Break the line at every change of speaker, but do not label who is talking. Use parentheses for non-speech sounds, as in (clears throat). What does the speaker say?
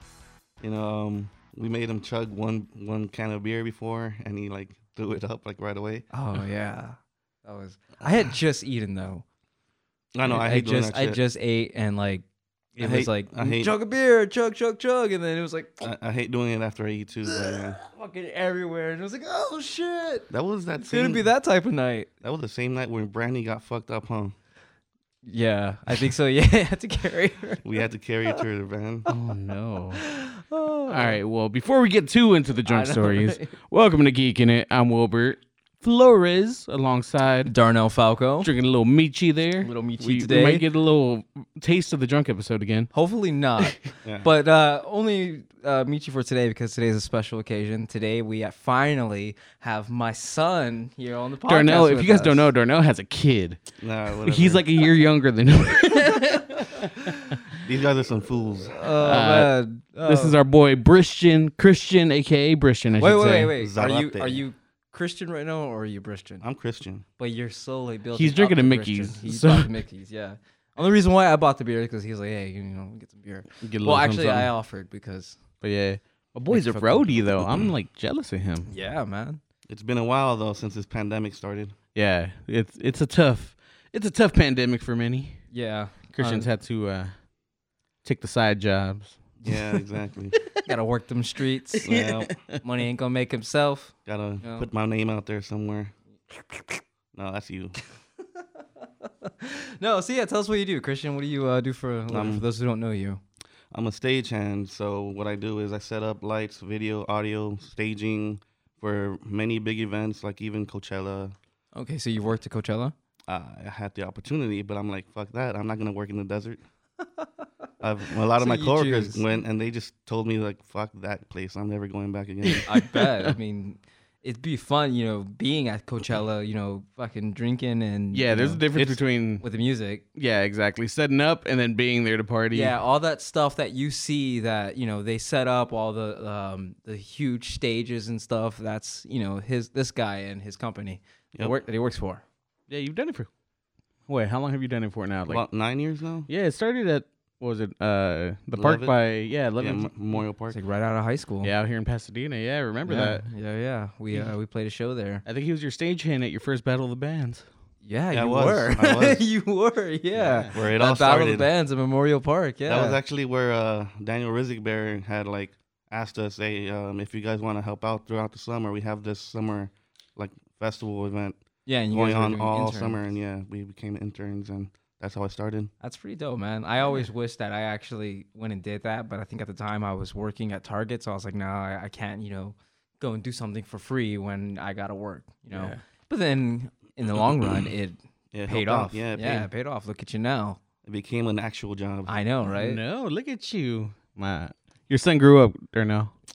You know, um, we made him chug one one can of beer before, and he like threw it up like right away. (laughs)
Oh yeah, that was. I had just eaten though.
I know. I, hate doing
just
that shit.
I just ate and like it
I
was
hate-
like
I hate-
chug a beer, chug chug chug, and then it was like
I, I hate doing it after I eat too. but, uh,
fucking everywhere, and it was like oh shit.
that was that.
It's gonna
same-
be that type of night.
That was the same night when Brandy got fucked up, huh?
Yeah, I think so. (laughs) Yeah, I had to carry her.
We had to carry her to the
(laughs)
van.
Oh no.
Oh.
(laughs) All right, well, before we get too into the
I
drunk
know,
stories,
right? (laughs)
welcome to Geek in It. I'm Wilbert Flores alongside
Darnell Falco.
drinking a little Michi there.
Little Michi
we,
today.
We might get a little taste of the drunk episode again.
Hopefully
(laughs)
not.
Yeah.
But uh, only uh, meet you for today because today is a special occasion. Today we uh, finally have my son here on the podcast.
Darnell, if
with
you guys don't
us.
know, Darnell has a kid.
(laughs)
Nah, whatever.
He's like a year younger than
these guys are some fools.
Oh, man.
(laughs) uh, this
Oh.
is our boy Bristian Christian, aka Bristian. I
wait,
should
wait,
say.
wait, wait. Are you
Zarate.
are you Christian right now or are you Christian?
I'm Christian.
But you're slowly building.
He's drinking
up to
a Mickey's,
Christian.
(laughs)
He's
so-
bought Mickey's, yeah. Only reason why I bought the beer because he was like, "Hey, you know, get some beer."
Get a
Well,
little
actually,
something.
I offered because
But yeah, my boy's a
fucking-
roadie though. I'm like jealous of him.
yeah,
(laughs)
man.
It's been a while though since this pandemic started.
Yeah, it's it's a tough it's a tough pandemic for many.
Yeah,
Christians
Um,
had to uh take the side jobs.
Yeah,
(laughs)
exactly.
gotta work them
(laughs)
streets.
well,
Money ain't gonna make himself.
gotta
Yeah.
put my name out there somewhere. No, that's you.
No, so yeah, tell us what you do, Christian. What do you uh, do for, a living,
Um,
for those who don't know you?
I'm a stagehand, so what I do is I set up lights, video, audio, staging for many big events, like even Coachella.
Okay, so you worked at Coachella.
Uh, I had the opportunity, but I'm like, fuck that. I'm not gonna work in the
(laughs)
desert. I've, a lot of
So
my
you
coworkers
choose.
went, and they just told me like, fuck that place. I'm never going
(laughs)
back again.
I bet. I mean, it'd be fun, you know, being at Coachella, you know, fucking drinking and
Yeah,
you
there's a
know,
difference
it's-
between
with the music.
yeah, exactly setting up and then being there to party.
Yeah, all that stuff that you see that you know they set up all the um, the huge stages and stuff. That's you know his this guy and his company that
Yep.
work, that he works for.
yeah, you've done it for. Wait, how long have you done it for now? Like,
About nine years now.
yeah, it started at what was it? Uh, the park
Levitt?
by yeah,
Yeah,
Levitt.
M- Memorial Park.
It's like right out of high school.
yeah, out here in Pasadena. Yeah, I remember
yeah,
that.
yeah, yeah. We uh, we played a show there.
I think he was your stagehand at your first Battle of the Bands.
Yeah,
Yeah, I
you
was.
were.
I was.
(laughs) you were. Yeah.
Where it
that Battle
all
of the
started.
Bands at Memorial Park. Yeah.
That was actually where uh, Daniel Rizik Bear had like asked us, "Hey, um, if you guys want to help out throughout the summer, we have this summer like festival event
yeah, and you
going
guys were
on
doing
all
intern.
summer." And yeah, we became interns, and that's how I started.
That's pretty dope, man. I always wish that I actually went and did that, but I think at the time I was working at Target, so I was like, no, I, I can't, you know, go and do something for free when I gotta work, you know.
Yeah.
But then in the long
(clears throat)
run, it
Yeah, it
paid
helped out.
off.
Yeah, it,
yeah,
paid.
it paid off. Look at you now.
it became an actual job.
I know, right?
No, look at you. My your son grew up or no?